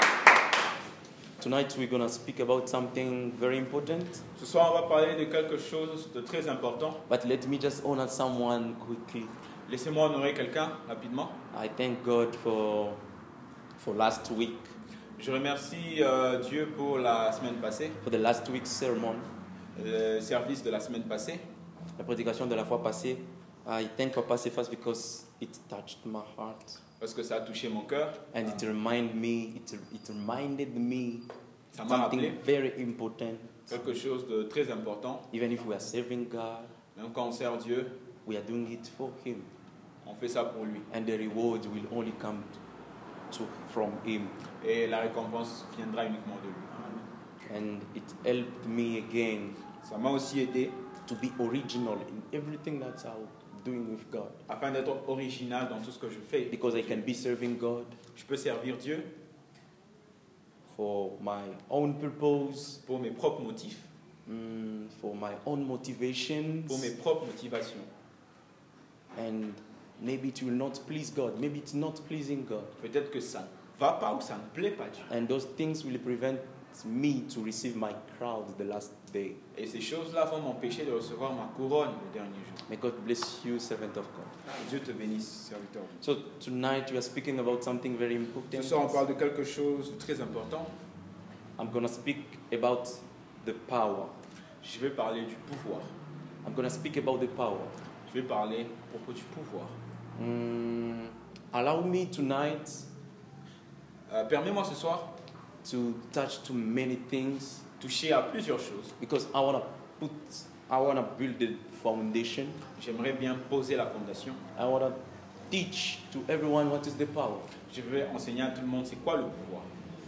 Tonight we're going to speak about something very important, Ce soir, on va parler de quelque chose de très important. but let me just honor someone quickly. Laissez-moi honorer quelqu'un rapidement. I thank God for for last week, Je remercie euh, Dieu pour la semaine passée, for the last week's sermon, le service de la semaine passée. la prédication de la fois passée. I thank Papa Cephas because it touched my heart parce que ça a touché mon cœur. and it reminded me it, it reminded me Ça m'a rappelé something very important. quelque chose de très important. Even if we are serving God, Même quand on sert Dieu, we are doing it for Him, on fait ça pour lui. and the reward will only come to, from Him. Et la récompense viendra uniquement de lui. And it helped me again Ça m'a aussi aidé to be original in everything that I'm doing with God, afin d'être original dans tout ce que je fais. because I can be serving God Je peux servir Dieu for my own purpose, pour mes propres motifs, mm, for my own motivations, pour mes propres motivations. and maybe it will not please God. Maybe it's not pleasing God, Peut-être que ça ne va pas ou ça ne plaît pas à Dieu. and those things will prevent me to receive my crown the last day. Et ces choses-là vont m'empêcher de recevoir ma couronne le dernier jour. May God bless you, servant of God. Dieu te bénisse, serviteur. So tonight we are speaking about something very Ce important. soir, on parle de quelque chose de très important. I'm gonna speak about the power. Je vais parler du pouvoir. I'm gonna speak about the power. Je vais parler à propos du pouvoir. Mm, allow me tonight Euh, Permets-moi ce soir to touch too many things toucher à plusieurs choses. because I wanna put, I wanna build the foundation. J'aimerais bien poser la fondation. I wanna teach to everyone what is the power. Je vais enseigner à tout le monde c'est quoi le pouvoir.